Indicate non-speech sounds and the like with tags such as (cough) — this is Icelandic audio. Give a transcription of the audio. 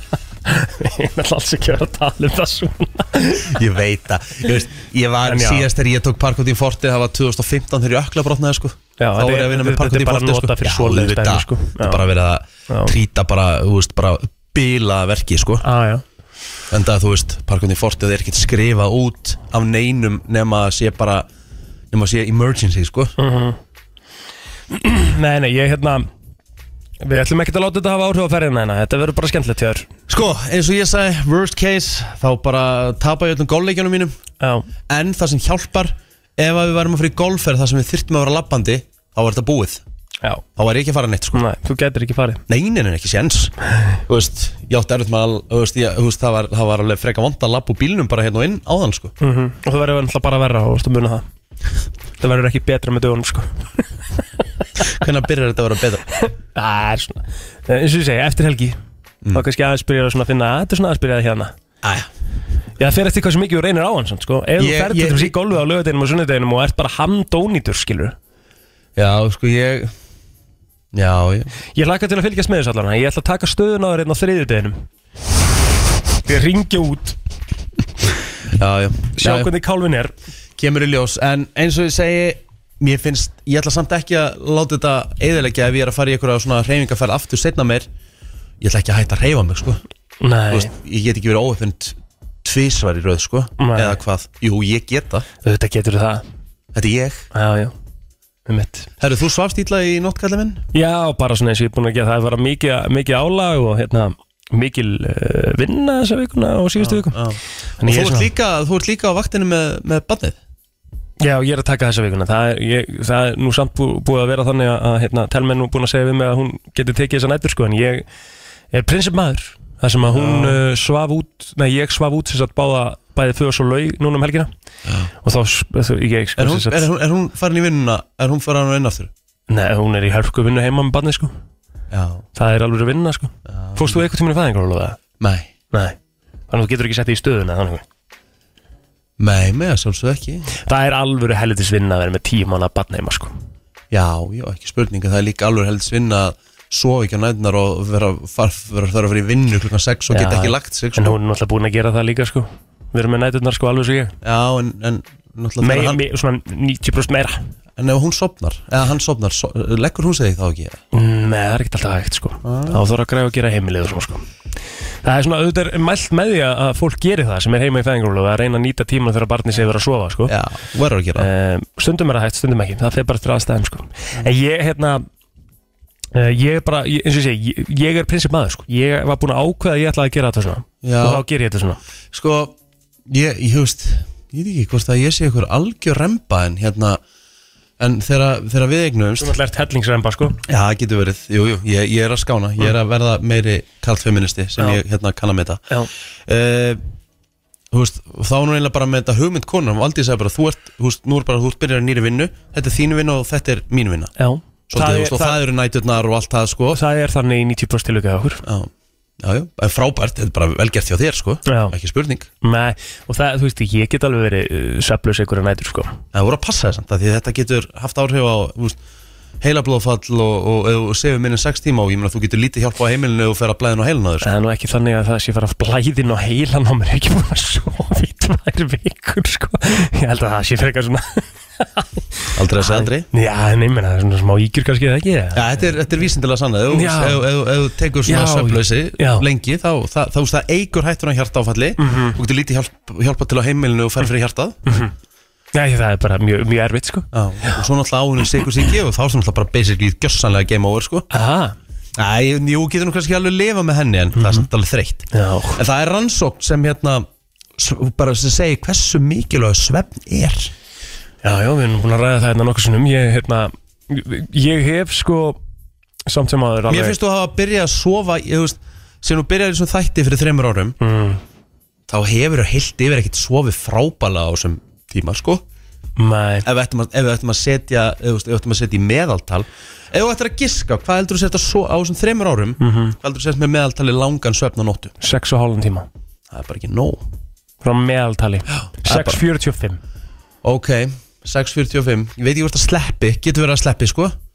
(laughs) Ég ætla alls ekki að vera að tala um það svona Ég veit það Ég, veist, ég var En já. síðast þegar ég tók parkotín forti það var 2015 þegar ég ökla brotnaði sko Já, Þá þetta var ég að er- vinna þetta- með þetta er parkotín bara forti notað fyrir Já, svoleiðis auðvitað. dæmi, sko. Þetta er Já. bara verið að Já. trýta bara, þú veist, bara bila verki sko ah, en það þú veist, parkourinn í fortið er ekkert skrifað út af neinum nema að sé bara nema að sé emergency sko Nei, nei, ég hérna Við ætlum ekkert að láta þetta hafa áhrif á ferðina hérna Þetta verður bara skemmtilegt hjá þér sko, eins og ég sagði, worst case þá bara tapa ég öllum golfleikjunum mínum Já, en það sem hjálpar ef að við værum að fyrir golfferð þar sem við þyrftum að vera labbandi þá var þetta búið, já, þá var ég ekki að fara neitt sko nei, þú gætir ekki farið neinin er ekki séns þú veist, ég átti erfitt með að þú veist, ég, þú veist, það, var, það var alveg freka vond að labba úr bílnum bara hérna og inn áðan sko mm Og það verður náttúrulega bara verra, þú veist að muna það Það verður ekki betra með dögunum, sko hvernig byrjar þetta að vera betra Það er svona, en Eh, eins og ég segi, eftir helgi Mm. Þá kannski aðeins byrjar að svona finna að Þetta er svona aðeins byrjaði hérna Æja, Já, það fer eftir hvað sem mikið þú reynir á hann, samt, sko Ef þú Ég- ferð ég- til þessi í golfið á lögadeginum og sunnudeginum og ert bara hamdónýtur, skilur já sko ég já, ég Ég hlakka til að fylgjast með þessu allan Ég ætla að taka stöðun á þér einn á þriðjudeginum Ég ringja út Já, já, Sjá já, já. hvernig kálfin er kemur í ljós En eins og ég segi, mér finnst Ég ætla samt ekki að láta þetta eðilegja Ef ég er að fara í einhverja svona reyfingarferð aftur setna mér Ég ætla ekki að hætta að reyfa mig, sko Þú Nei, veist, Ég get ekki verið óöfund tvisvar í röð, sko Nei. Eða hvað, jú, ég get það þetta getur það Þetta er ég Já, já, um mitt Herru, þú svafst ítla í nóttkallið minn? Já, bara svona eins og ég er búin að gera það Það var mikið, mikið álag og hérna mikil uh, vinna þessa vikuna og síðustu vikum Já Þannig ég Og þú er ert, svona- líka, þú ert líka á vaktinu með, með badnið Já, ég er að taka þessa vikuna Það er, ég, það er nú samt bú, búið að vera þannig að- að hérna, telma er nú búin að segja við mig að hún geti tekið þessa nættur sko en ég er prinsip maður þar sem að hún uh, svaf út nei, ég svaf út sem sagt báða bæði föðs og laug núna um helgina og þá, s- þú- ég sko er hún, sem sagt- er, hún, er hún farin í vinnuna? Er hún farin að vinna aftur? Nei, hún er í hörku vinnu heima með barnið sko Já Það er alveg að vinna sko Fórst þú eitthvað tímur í fæðingar alveg það? Nei Nei Þannig að þú getur ekki sett þig í stöðuna þannig. Nei, með að sjálfsög ekki Það er alveg helvitis vinna að vera með tíu manna barnið heima sko Já, já, ekki spurning en Það er líka alveg helst vinna að sofa ekki á nætnar og vera, far, vera þarf að vera í vinnu klukkan 6 og Já. geta ekki lagt sig En sko. hún er náttúrulega búin að gera það líka sko Við erum með næturnar sko alveg svo ég Já, en, en náttúrulega Meir, þegar hann, me, Svona 90% meira En ef hún sopnar, eða hann sopnar so, leggur hún segi þá ekki Nei, það er ekkert alltaf hægt sko Þá þarf að græða að gera heimilið og svona sko Það er svona auðvitað er mælt með því að að fólk geri það sem er heima í fæðingrúlu að reyna að nýta tíma þegar barnið sé verið að sofa sko Já, hún verður að gera það Eh, stundum er það hægt, stundum ekki það fer bara eftir aðstæðum sko. en Mm. ég hérna eh, ég er bara, ég, eins og ég segi ég, ég er prinsip maður, sko. ég var búin að ákveða að ég ætlaði að gera þetta svona Já. og þá ger ég þetta svona Sko, ég, ég veist ég veit ekki hvort að ég sé ykkur algjör remba en hérna en þegar, þegar við þú eignumst ætlaði ert hellingsremba sko. Já, það getur verið, jú, jú, ég, ég er að skána ég er að verða meiri kalt feministi sem Já. ég hérna kann að meta Já. Eh, Þú veist, þá er hún eiginlega bara með þetta hugmynd konar og aldrei sagði bara, þú ert, þú veist, nú er bara þú ert byrjar í nýri vinnu, þetta er þín vinna og þetta er mín vinna Já. það, Svolítið, þú veist, er, og það, það, eru næturnar og allt það, sko Já, það er þannig í 90% tilöku hjá okkur já, já, en frábært, þetta er bara velgert hjá þér, sko Já. Ekki spurning, Nei, og það, þú veist, ég get alveg verið uh, sveflus einhverja nætur sko. en það voru að passa þess því þetta getur haft áhrif á, þú veist heilablóðfall og, og, og, og sefum minni sex tíma og ég meina þú getur lítið hjálpa á heimilinu og fer að blæðin á heilinu á þér, sko. það er nú ekki þannig að það sé fara blæðin og heilan á mér er ekki búin að sofa í tvær vikur sko. ég held að það sé frekar svona (laughs) Aldrei að segja aldrei Já, en ég meina, það er svona smá ígjur kannski eða ekki Já, þetta er, þetta er vísindilega sannað Ef þú- Já. ef- ef- ef þú tekur svona Já. söflösi Já. Mhm. lengi þá, það, þá, það eigur hættuna hjarta áfalli og getur lítið hjálp, hjálpa til á heimilinu og ferð fyrir hjartað Já, ég- það er bara mjög, mjög erfitt, sko Já. og svo náttúrulega áhunum sigur sigi og þá sem náttúrulega bara basically gjössanlega game over sko Aha, Æ, jú, getur nú kannski alveg lifa með henni en það er Mhm. samt alveg þreytt já En það er rannsókn sem hérna s- bara sem segir hversu mikilvæg svefn er Já, já, við erum búin að ræða það hérna nokkuð sinnum Ég, hérna, ég hef, sko Samt sem áður Mér finnst þú hafa byrjað að sofa ég, þú veist, sem þú byrjaði þessum þætti fyrir þreymur árum mm, þá hefur þú heilt yfir ekkert sofið frábæla á þessum tíma sko Nei, ef við ættum að, ef við ættum að setja ef þú veist, ef við ættum að setja í meðaltal ef þú ættir að giska, hvað heldur þú sért að setja á þessum þreymur árum Mhm. hvað heldur þú sért með meðaltali langan svefn á nóttu sex og hálfum tíma það er bara ekki nóg Frá meðaltali það er bara- 6.45 ok, 6.45, ég veit ekki hvort að sleppi getur verið að sleppi sko